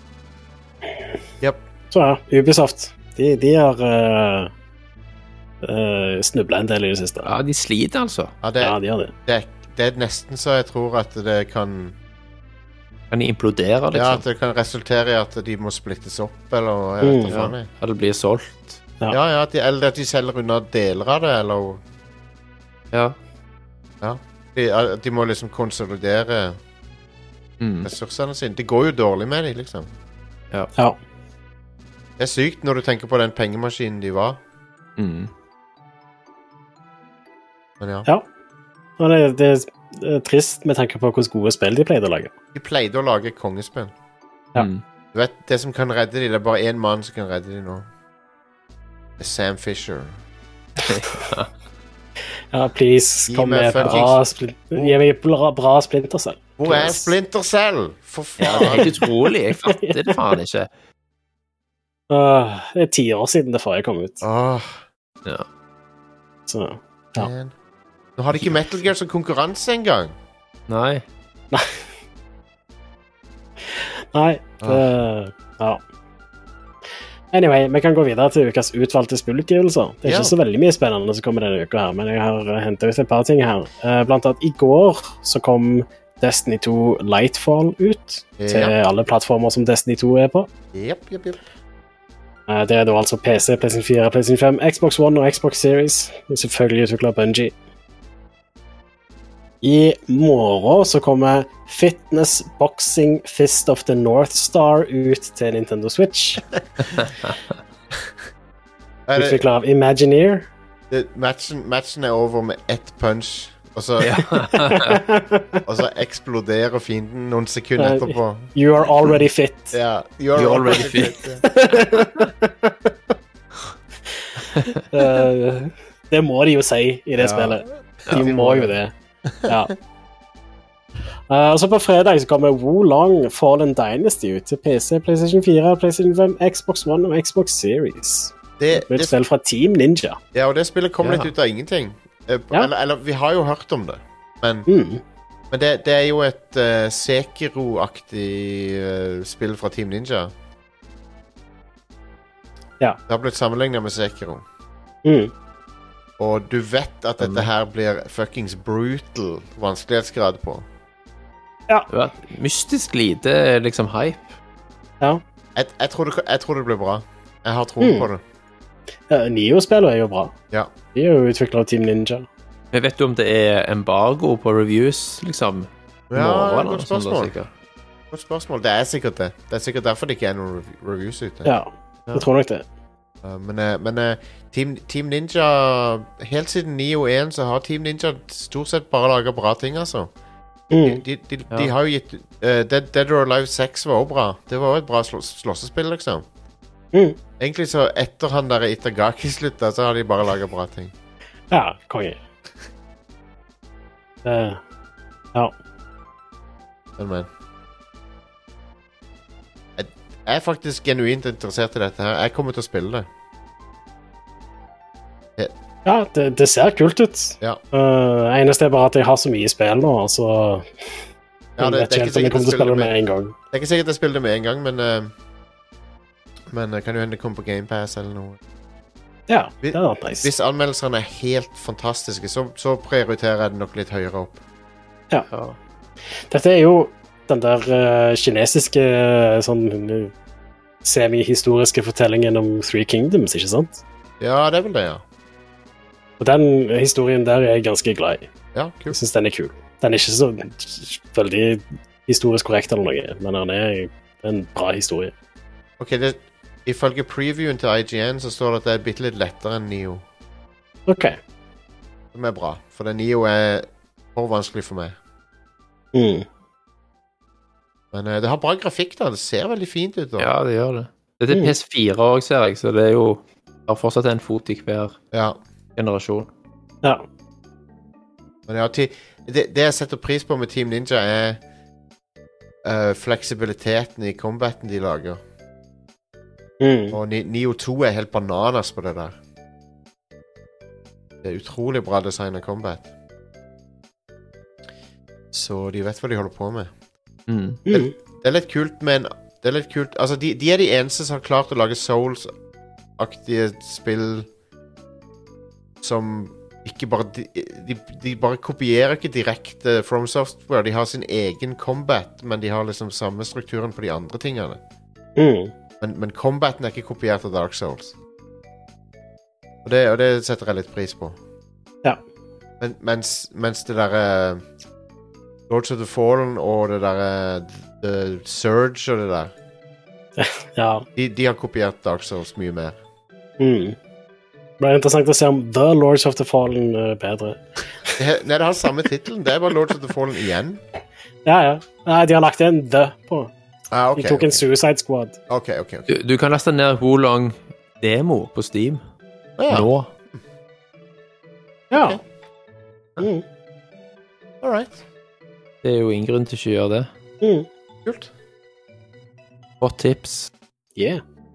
Japp. Så ja, Ubisoft. De, de har uh, snubla en del i det siste. Ja, de sliter, altså. Ja, det, Ja, de gjør det. det, det er nesten så jeg tror at det kan Kan de implodere, Ja, at liksom? det kan resultere i at de må splittes opp, eller jeg vet Mm. da faen. jeg. At det blir solgt? Ja. Ja, ja, at de, eller at de selger unna deler av det, eller Ja. de, at de må liksom konsolidere Mm. ressursene sine. Det går jo dårlig med de, liksom. Ja. Det er sykt når du tenker på den pengemaskinen de var. Mm. Men ja. ja. Og det, det er trist med tanke på hvordan gode spill de pleide å lage. De pleide å lage kongespill. Ja. Mm. Du vet, det som kan redde de, det er bare én mann som kan redde de nå. Det er Sam Fisher. Ja, please, Gi kom meg med et bra, splin gi meg et bra, bra splinter selv. Hvor er Yes. Splinter Cell? For Ja, det er faen. helt utrolig. Jeg fatter det faen ikke. Åh, Øh, det er ti år siden det forrige kom ut. Åh, Så. Ja. man. Nå har de ikke Metal Gear som konkurranse engang. Nei. Nei, det Ja. Anyway, vi kan gå videre til ukas utvalgte spillutgivelser. Det er Ja. ikke så veldig mye spennende som kommer denne uka, her, men jeg har henta ut et par ting her. Eh, Blant annet i går så kom Destiny 2 Lightfall ut til Ja. alle plattformer som Destiny 2 er på. Jepp, jepp, jepp. Eh, Det er da altså PC, PlayStation 4, PlayStation 5, Xbox One og Xbox Series. Selvfølgelig utvikla Bungie. I morgen så kommer Fitness Boxing Fist of the North Star ut til Nintendo Switch. Er det, Utvikla av Imagineer. det, matchen, matchen er over med ett punch, og så, og så eksploderer fienden noen sekunder Nei. etterpå. You are already fit. Ja, you're, You're already Eh, det må de jo si i Ja. det spillet. De må jo det. Ja. Eh, og så på fredag så kommer Wolong Fallen Dynasty ut til PC, PlayStation 4, PlayStation 5, Xbox One og Xbox Series. Det, Med et det, spill fra Team Ninja. ja, og det spillet kom Ja. litt ut av ingenting. Eh, på- Ja. Eller, eller, vi har jo hørt om det, men Mm. Men det, det er jo et eh, Sekiro-aktig eh, spill fra Team Ninja. Ja. Det har blitt sammenligna med Sekiro. Mm. Og du vet at Mm. dette her blir fuckings brutal vanskelighetsgrad på. Det var et Mystisk lite liksom hype. Ja. Jeg, jeg, tror det, jeg tror det blir bra. Jeg har tro Mm. på det. Uh, Nio-spillene er jo bra. Ja. De er jo utvikla av Team Ninja. Men vet du om det er embargo på reviews, liksom? Ja, Morgen, eller godt noe sånt, da, spørsmål. sikkert. Godt spørsmål. Det er sikkert det. Det er sikkert derfor det ikke er noen rev- reviews ute. Ja, jeg tror nok det. Uh, men eh, men eh, Team, Team Ninja Helt siden 9 og 1 så har Team Ninja stort sett bare laga bra ting, altså. Mm. De, de, de, de har jo gitt eh, Dead, Dead or Alive 6 var også bra. Det var jo et bra slås, slåssespill, liksom. Mm. Egentlig så etter han der Itagaki slutta, så har de bare laga bra ting. Ja, konge. Eh, ja. Men, men. Jeg, jeg er faktisk genuint interessert i dette her. Jeg kommer til å spille det. ja det, det ser kult ut. Ja. Eh, eneste er bare at jeg har så mye spill nå, så Ja, Mm, jeg det, vet det, er ikke helt om jeg ikke kommer til å sikkert jeg spille det spiller det med, det er ikke sikkert jeg spiller det med en gang. med en gang, men eh, Men det kan jo hende det kommer på GamePass eller noe. Ja, Vi- det hadde vært nice. Hvis anmeldelsene er helt fantastiske, så, så prioriterer jeg det nok litt høyere opp. Ja. Dette er jo den der eh, kinesiske eh, sånn eh, semi-historiske fortellingen om Three Kingdoms, ikke sant? Ja, det er vel det, ja. Og den historien der er jeg ganske glad i. Ja, Jeg kult. syns den er kul. Den er ikke så veldig historisk korrekt eller noe, men den er en bra historie. Ok, det, ifølge previewen til IGN så står det at det er bitte litt lettere enn Nio. OK. Som er bra, for det Nio er for vanskelig for meg. Mm. Men eh, det har bra grafikk, da. Det ser veldig fint ut. Da. ja, det gjør det. Dette er Mm. PS4 òg, ser jeg, så det er jo har fortsatt en fot i hver Ja. generasjon. Ja. Men ja, ti, det, det jeg setter pris på med Team Ninja, er eh, fleksibiliteten i combaten de lager. Mm. Og Ni- Nio 2 er helt bananas på det der. Det er utrolig bra design av combat. Så de vet hva de holder på med. Mm. Mm. Det er litt kult, men det er litt kult. Altså, de, de er de eneste som har klart å lage Souls-aktige spill som ikke bare de, de, de bare kopierer ikke direkte From Software. De har sin egen combat, men de har liksom samme strukturen på de andre tingene. Mm. Men, men combaten er ikke kopiert av Dark Souls. Og det, og det setter jeg litt pris på. Ja. Men, mens, mens det derre Lords of the Fallen og det derre The Surge og det der Ja. de, de har kopiert Dark Souls mye mer. Mm. Det blir interessant å se om The Lords of the Fallen er bedre. Det, he- nei, det har samme tittelen. Det er bare Lords of the Fallen igjen. Ja, ja. Nei, de har lagt en The på. Ah, De ok, tok ok, en Suicide Squad. ok. ok, ok. Du, du kan laste ned Wolong demo på Steam Å ja. nå. Ja. Mm. All right. Det er jo ingen grunn til ikke å gjøre det. Mm. Kult. Godt tips Yeah.